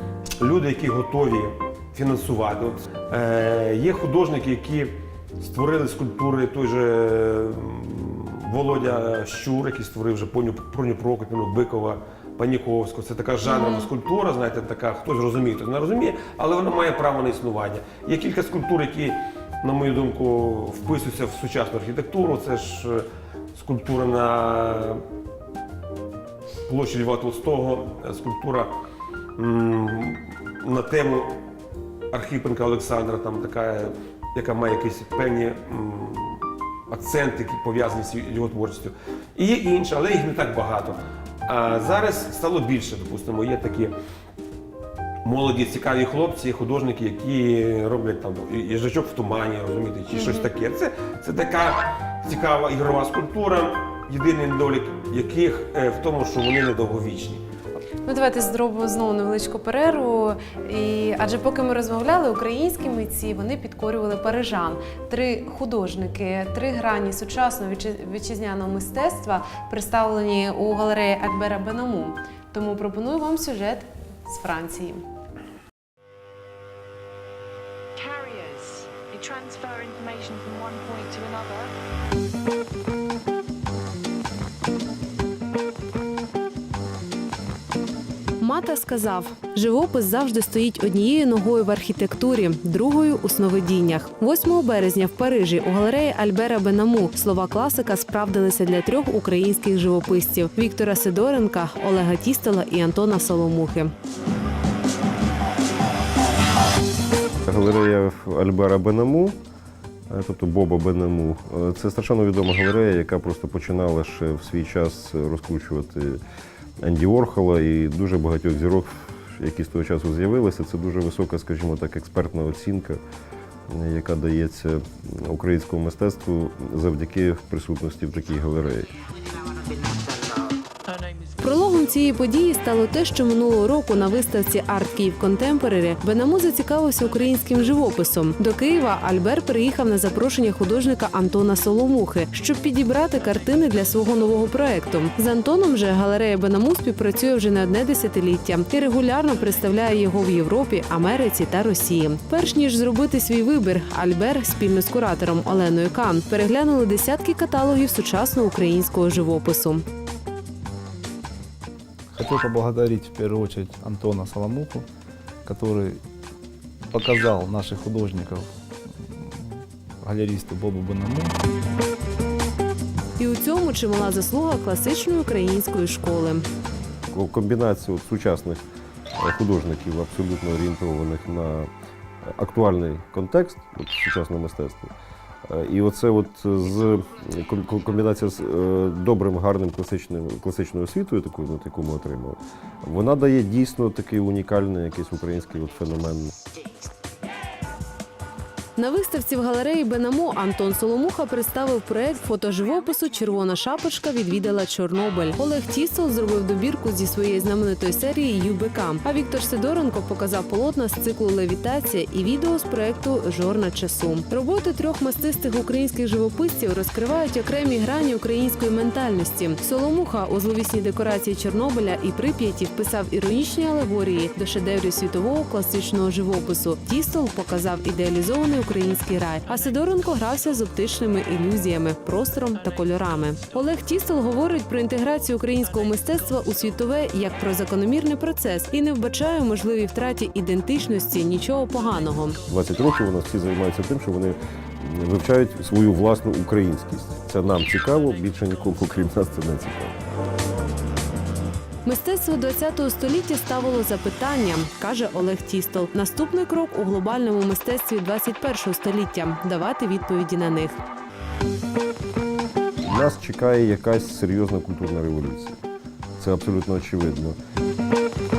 люди, які готові фінансувати. Е, є художники, які створили скульптури, той же Володя Щур, який створив вже Проню Прокопіну, Бикова, Паніковського. Це така жанрова скульптура, знаєте, така, хтось розуміє, хтось не розуміє, але вона має право на існування. Є кілька скульптур, які, на мою думку, вписуються в сучасну архітектуру. Це ж е, скульптура на площі Льва Толстого, е, скульптура на тему Архипенка Олександра, там така, яка має якісь певні акценти, які пов'язані з його творчістю. І є інша, але їх не так багато. А зараз стало більше, допустимо, є такі молоді, цікаві хлопці, художники, які роблять там їжачок в тумані, розумієте, чи щось таке. Це, це така цікава ігрова скульптура, єдиний недолік яких е, в тому, що вони недовговічні. Ну, давайте зробимо знову невеличку перерву. І, адже поки ми розмовляли, українські митці вони підкорювали парижан. Три художники, три грані сучасного вітчи- вітчизняного мистецтва представлені у галереї Акбера Бенаму. Тому пропоную вам сюжет з Франції. transfer information from one point to another. Мата сказав: живопис завжди стоїть однією ногою в архітектурі, другою у сновидіннях. 8 березня в Парижі у галереї Альбера Бенаму слова класика справдилися для трьох українських живописців: Віктора Сидоренка, Олега Тістола і Антона Соломухи. Галерея Альбера Бенаму, е, тобто Боба Бенаму, е, це страшенно відома галерея, яка просто починала ще в свій час розкручувати Енді Орхола і дуже багатьох зірок, які з того часу з'явилися. Це дуже висока, скажімо так, експертна оцінка, яка дається українському мистецтву завдяки присутності в такій галереї. Прологом цієї події стало те, що минулого року на виставці Арт Київ Контемпорарі Бенаму зацікавився українським живописом. До Києва Альбер приїхав на запрошення художника Антона Соломухи, щоб підібрати картини для свого нового проекту. З Антоном же галерея Бенаму співпрацює вже не одне десятиліття і регулярно представляє його в Європі, Америці та Росії. Перш ніж зробити свій вибір, Альбер спільно з куратором Оленою Кан переглянули десятки каталогів сучасного українського живопису. Хотел поблагодарить в первую очередь Антона Соломуху, который показал наших художников галеристу Бобу Банаму. І у цьому чимала заслуга класичної української школи. Ко- Комбінація от сучасних е, художників, абсолютно орієнтованих на актуальний контекст от, сучасного мистецтва. І оце от з ком- ком- комбінація з е, добрим, гарним класичним, класичною освітою, такою, от, яку ми отримали, вона дає дійсно такий унікальний якийсь український от феномен. На виставці в галереї Бенамо Антон Соломуха представив проект фотоживопису Червона шапочка відвідала Чорнобиль. Олег Тісол зробив добірку зі своєї знаменитої серії ЮБК. А Віктор Сидоренко показав полотна з циклу Левітація і відео з проекту Жорна часу. Роботи трьох мастистих українських живописців розкривають окремі грані української ментальності. Соломуха у зловісній декорації Чорнобиля і Прип'яті вписав іронічні алегорії до шедеврів світового класичного живопису. Тістол показав ідеалізований український рай. А Сидоренко грався з оптичними ілюзіями, простором та кольорами. Олег Тістол говорить про інтеграцію українського мистецтва у світове як про закономірний процес і не вбачає у можливій втраті ідентичності нічого поганого. 20 років у нас всі займаються тим, що вони вивчають свою власну українськість. Це нам цікаво, більше нікому, крім нас, це не цікаво. Мистецтво ХХ століття ставило запитання, каже Олег Тістол. Наступний крок у глобальному мистецтві 21 століття давати відповіді на них. Нас чекає якась серйозна культурна революція. Це абсолютно очевидно.